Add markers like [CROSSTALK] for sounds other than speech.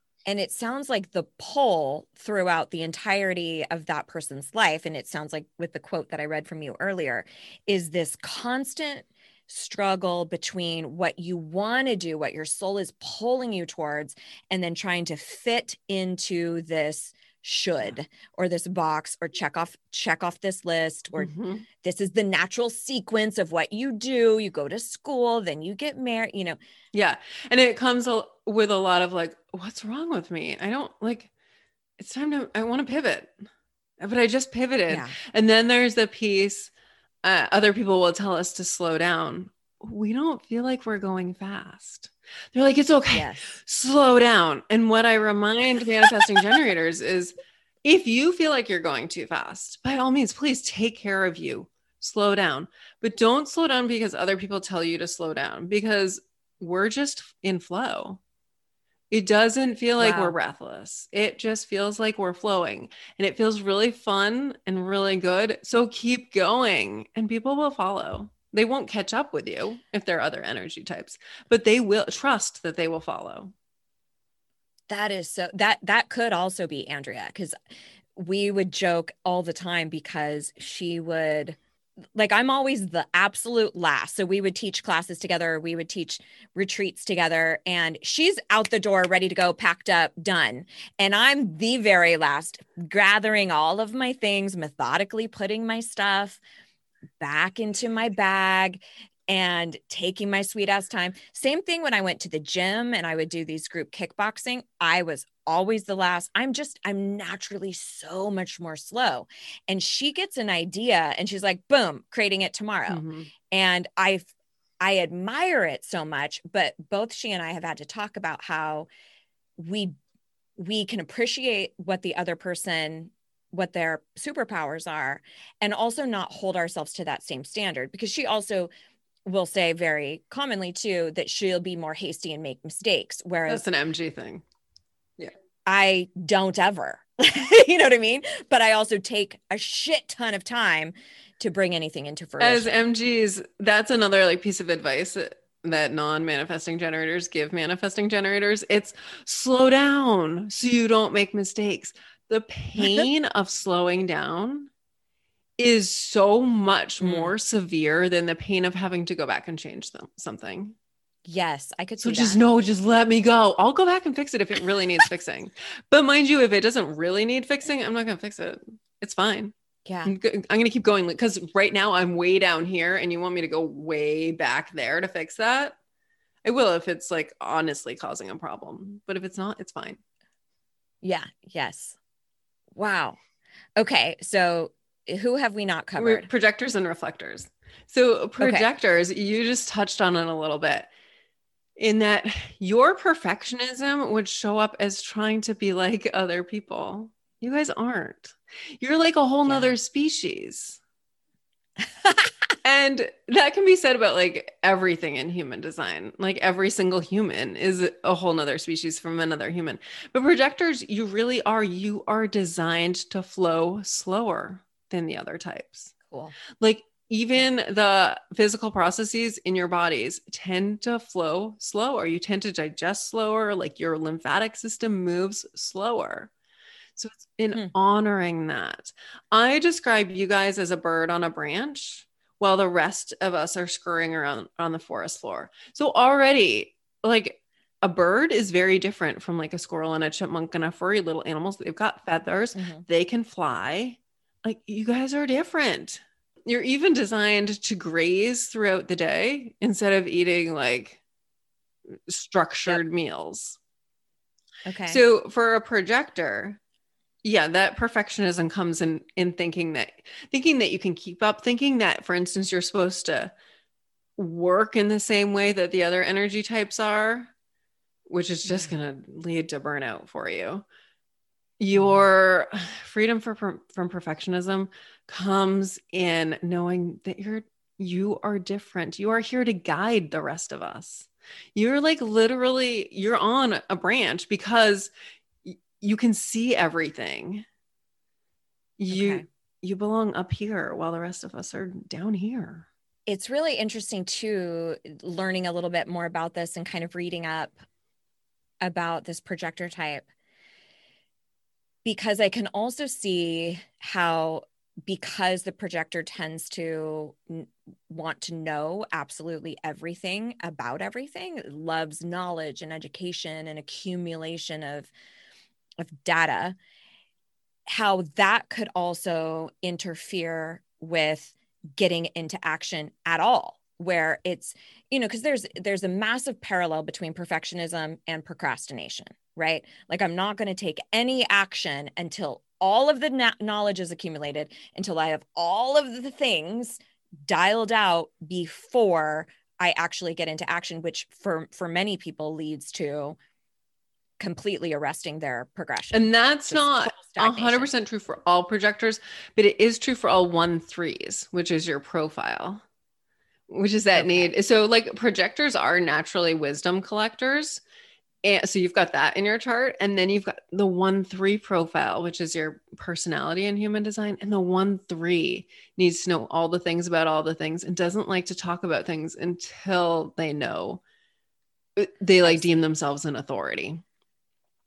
And it sounds like the pull throughout the entirety of that person's life, and it sounds like with the quote that I read from you earlier, is this constant struggle between what you want to do, what your soul is pulling you towards, and then trying to fit into this should or this box or check off check off this list or Mhm. this is the natural sequence of what you do you go to school then you get married you know Yeah. And it comes a- with a lot of like, what's wrong with me? I don't like, it's time to, I want to pivot, but I just pivoted. yeah And then there's the piece, uh, other people will tell us to slow down. We don't feel like we're going fast. They're like, it's okay, yes slow down. And what I remind [LAUGHS] manifesting generators is if you feel like you're going too fast, by all means, please take care of you, slow down, but don't slow down because other people tell you to slow down because we're just in flow. It doesn't feel like Wow. we're breathless. It just feels like we're flowing and it feels really fun and really good. So keep going and people will follow. They won't catch up with you if they're other energy types, but they will trust that they will follow. That is so that that could also be Andrea because we would joke all the time because she would like I'm always the absolute last. So we would teach classes together, we would teach retreats together, and she's out the door, ready to go, packed up, done. And I'm the very last, gathering all of my things, methodically putting my stuff back into my bag and taking my sweet ass time. Same thing when I went to the gym and I would do these group kickboxing. I was always the last. I'm just, I'm naturally so much more slow. And she gets an idea and she's like, boom, creating it tomorrow. Mhm. And I, I admire it so much. But both she and I have had to talk about how we, we can appreciate what the other person what their superpowers are and also not hold ourselves to that same standard because she also will say very commonly too that she'll be more hasty and make mistakes whereas That's an MG thing. Yeah. I don't ever [LAUGHS] you know what I mean but I also take a shit ton of time to bring anything into fruition. As MGs, that's another like piece of advice that, that non-manifesting generators give manifesting generators. It's slow down so you don't make mistakes. The [LAUGHS] pain of slowing down is so much Mm. more severe than the pain of having to go back and change them, something. yes I could So just that. no, just let me go. I'll go back and fix it if it really needs fixing. But mind you, if it doesn't really need fixing, I'm not going to fix it. It's fine. yeah I'm, go- I'm going to keep going because right now I'm way down here and you want me to go way back there to fix that. I will if it's like honestly causing a problem. But if it's not, it's fine. yeah yes wow okay so who have we not covered projectors and reflectors. So projectors, you just touched on it a little bit. In that your perfectionism would show up as trying to be like other people. You guys aren't. You're like a whole Yeah. nother species. [LAUGHS] and that can be said about like everything in human design. Like every single human is a whole nother species from another human. But projectors, you really are, you are designed to flow slower than the other types. cool Like even the physical processes in your bodies tend to flow slower. You tend to digest slower, like your lymphatic system moves slower. So it's in Hmm. honoring that. I describe you guys as a bird on a branch while the rest of us are scurrying around on the forest floor. So already, like a bird is very different from like a squirrel and a chipmunk and a furry little animals. They've got feathers Mhm. they can fly. Like you guys are different. You're even designed to graze throughout the day instead of eating like structured meals. okay So for a projector, yeah, that perfectionism comes in in thinking that thinking that you can keep up, thinking that for instance you're supposed to work in the same way that the other energy types are, which is just mm. going to lead to burnout for you. Mm-hmm. Your freedom for, from perfectionism comes in knowing that you're you are different. You are here to guide the rest of us. You're like literally you're on a branch because y- you can see everything. You Okay. you belong up here while the rest of us are down here. it's really interesting too learning a little bit more about this and kind of reading up about this projector type because i can also see how because the projector tends to n- want to know absolutely everything about everything loves knowledge and education and accumulation of of data how that could also interfere with getting into action at all where it's you know because there's there's a massive parallel between perfectionism and procrastination right like i'm not going to take any action until all of the na- knowledge is accumulated until i have all of the things dialed out before i actually get into action which for for many people leads to completely arresting their progression. And that's not hundred percent true for all projectors, but it is true for all one threes, which is your profile, which is that okay. need. So like projectors are naturally wisdom collectors. And so you've got that in your chart. And then you've got the one three profile, which is your personality and human design. And the one three needs to know all the things about all the things and doesn't like to talk about things until they know uh, they like deem themselves an authority